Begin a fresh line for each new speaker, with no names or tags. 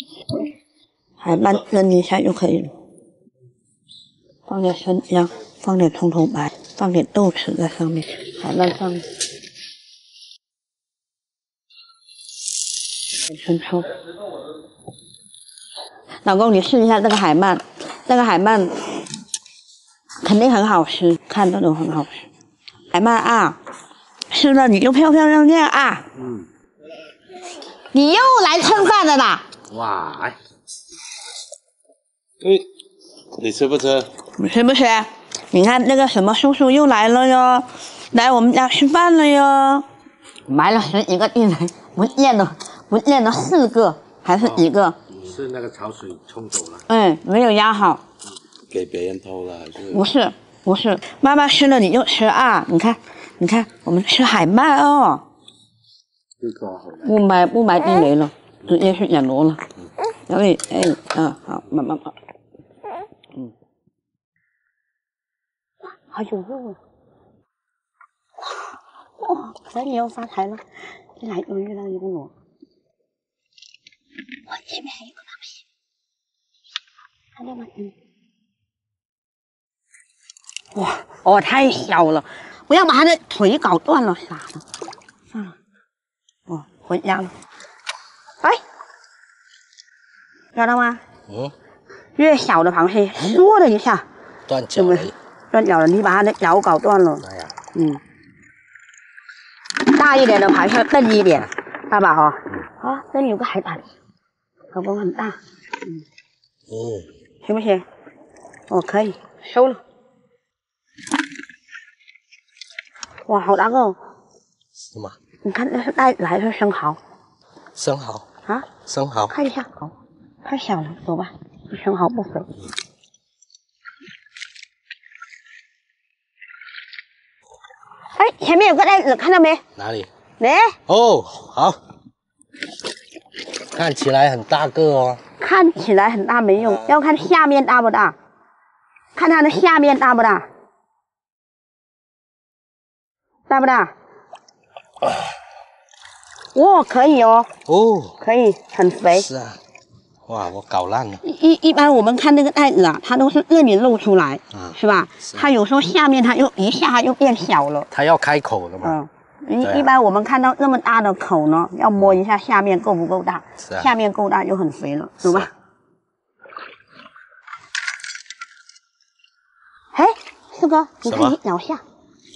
海鳗扔一下就可以了，放点生姜，放点葱头白，放点豆豉在上面，海鳗上生抽。老公，你试一下这个海鳗，这个海鳗肯定很好吃，看着都很好吃。海鳗啊，吃了你就漂漂亮亮啊。嗯。你又来蹭饭的啦？
哇，哎，哎，你吃不吃？
吃不是？你看那个什么叔叔又来了哟，来我们家吃饭了哟。埋了十几个地雷，不见了，不见了四个，还是一个？
是那个潮水冲走了，
嗯，没有压好。
给别人偷了还是？
不是，不是，妈妈吃了你就吃啊！你看，你看，我们吃海鳗哦，
就抓回来。
不买不买地雷了，直接去养螺了。小李，哎，嗯，好，慢慢慢。嗯，哇，好有肉啊！哇，可以哦，发财了！这来又遇到一个螺，哇，前面还有个螃蟹，看到吗？嗯。哇，哦，太小了，不要把它的腿搞断了，傻的。算了，哦，回家了。哎，看到吗？
嗯，
越小的螃蟹，嗖的一下
断脚了。
断脚了，你把它的脚搞断了。
哎呀，
嗯，大一点的螃蟹笨一点，大把哈、啊，这里有个海胆，口风很大，
嗯，哦
行不行？哦，可以，收了。哇，好大个哦！
是吗？
你看那是带子还是生蚝
生蚝，
啊？
生蚝，
看一下，哦，太小了，走吧，生蚝不肥。哎，前面有个袋子，看到没？
哪里？
来，
哦，好，看起来很大个哦。
看起来很大没用，要看下面大不大，看它的下面大不大，大不大？哦、可以哦，
哦，
可以，很肥。
是啊，哇，我搞烂了。
一一般我们看那个袋子啊，它都是这里露出来，
嗯
是吧？它有时候下面它又一下又变小了，
它要开口了嘛？
嗯，一一般我们看到那么大的口呢，要摸一下下面够不够大，下面够大就很肥了，走吧。哎，四哥，你看脚下